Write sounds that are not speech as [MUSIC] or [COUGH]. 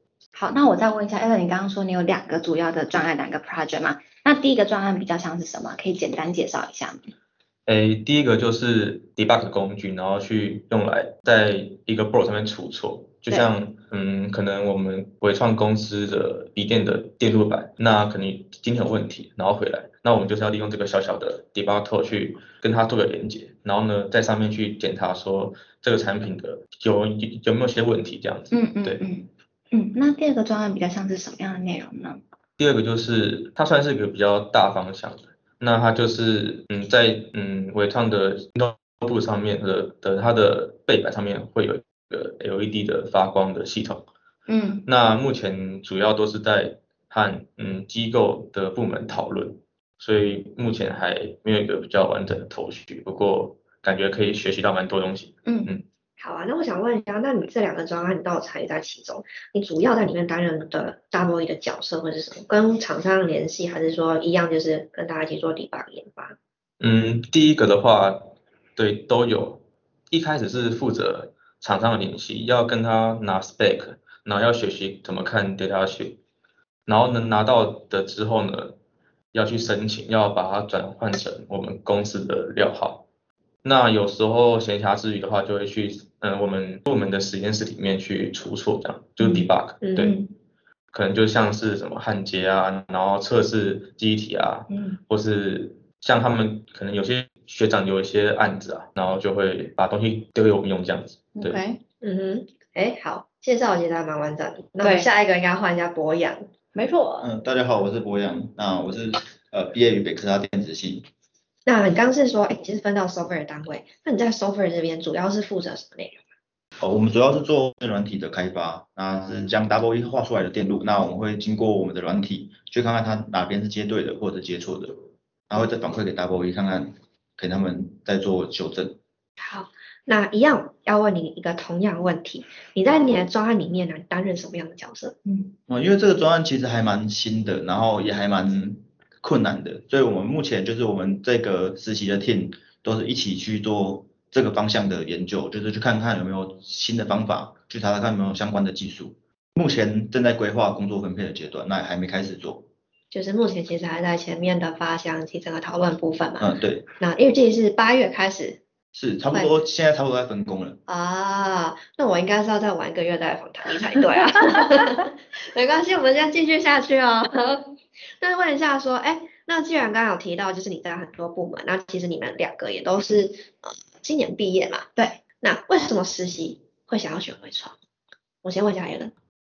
好，那我再问一下 a l a n 你刚刚说你有两个主要的专案，两个 project 嘛？那第一个专案比较像是什么？可以简单介绍一下吗？诶，第一个就是 debug 工具，然后去用来在一个 board 上面出错，就对像嗯，可能我们微创公司的笔电的电路板，那可能今天有问题，然后回来，那我们就是要利用这个小小的 debug tool 去跟它做个连接，然后呢，在上面去检查说这个产品的有有没有些问题这样子。嗯嗯对嗯嗯，那第二个专案比较像是什么样的内容呢？第二个就是它算是一个比较大方向的，那它就是嗯在嗯伟创的 notebook 上面的的它的背板上面会有一个 LED 的发光的系统，嗯那目前主要都是在和嗯机构的部门讨论，所以目前还没有一个比较完整的头绪，不过感觉可以学习到蛮多东西。嗯好啊，那我想问一下，那你这两个专案你都有参与在其中，你主要在里面担任的 Double E 的角色会是什么？跟厂商联系，还是说一样就是跟大家一起做 debug 研发？嗯，第一个的话，对，都有。一开始是负责厂商的联系，要跟他拿 spec，然后要学习怎么看 data sheet，然后能拿到的之后呢，要去申请，要把它转换成我们公司的料号。那有时候闲暇之余的话，就会去嗯我们部门的实验室里面去出错，这样就是嗯 debug，对，嗯可能就像是什么焊接啊，然后测试机体啊，嗯或是像他们可能有些学长有一些案子啊，然后就会把东西丢给我们用这样子。对，OK，嗯哼，哎，好，介绍其实还蛮完整的。那我对们下一个应该换一下博洋。没错。嗯，大家好，我是博洋，那我是呃毕业于北科大电子系，那你刚刚是说，哎，其实分到 software 单位，那你在 software 这边主要是负责什么内容？哦，我们主要是做软体的开发，那是将 Double E 画出来的电路，那我们会经过我们的软体去看看它哪边是接对的或者接错的，然后再反馈给 Double E 看看，给他们再做修正。好，那一样要问你一个同样的问题，你在你的专案里面呢，你担任什么样的角色？嗯嗯，因为这个专案其实还蛮新的，然后也还蛮困难的，所以我们目前就是我们这个实习的 team 都是一起去做这个方向的研究，就是去看看有没有新的方法，去查查看有没有相关的技术。目前正在规划工作分配的阶段，那也还没开始做。就是目前其实还在前面的发想及整个讨论部分嘛。嗯，对，那预计是八月开始是差不多，现在差不多在分工了。啊，那我应该是要再玩一个月再来访谈你才对 [LAUGHS] 啊。没关系，我们先继续下去哦。 [LAUGHS] 那问一下说，哎，那既然刚刚有提到，就是你在很多部门，那其实你们两个也都是呃今年毕业嘛？对。那为什么实习会想要选微创？我先问一下 a l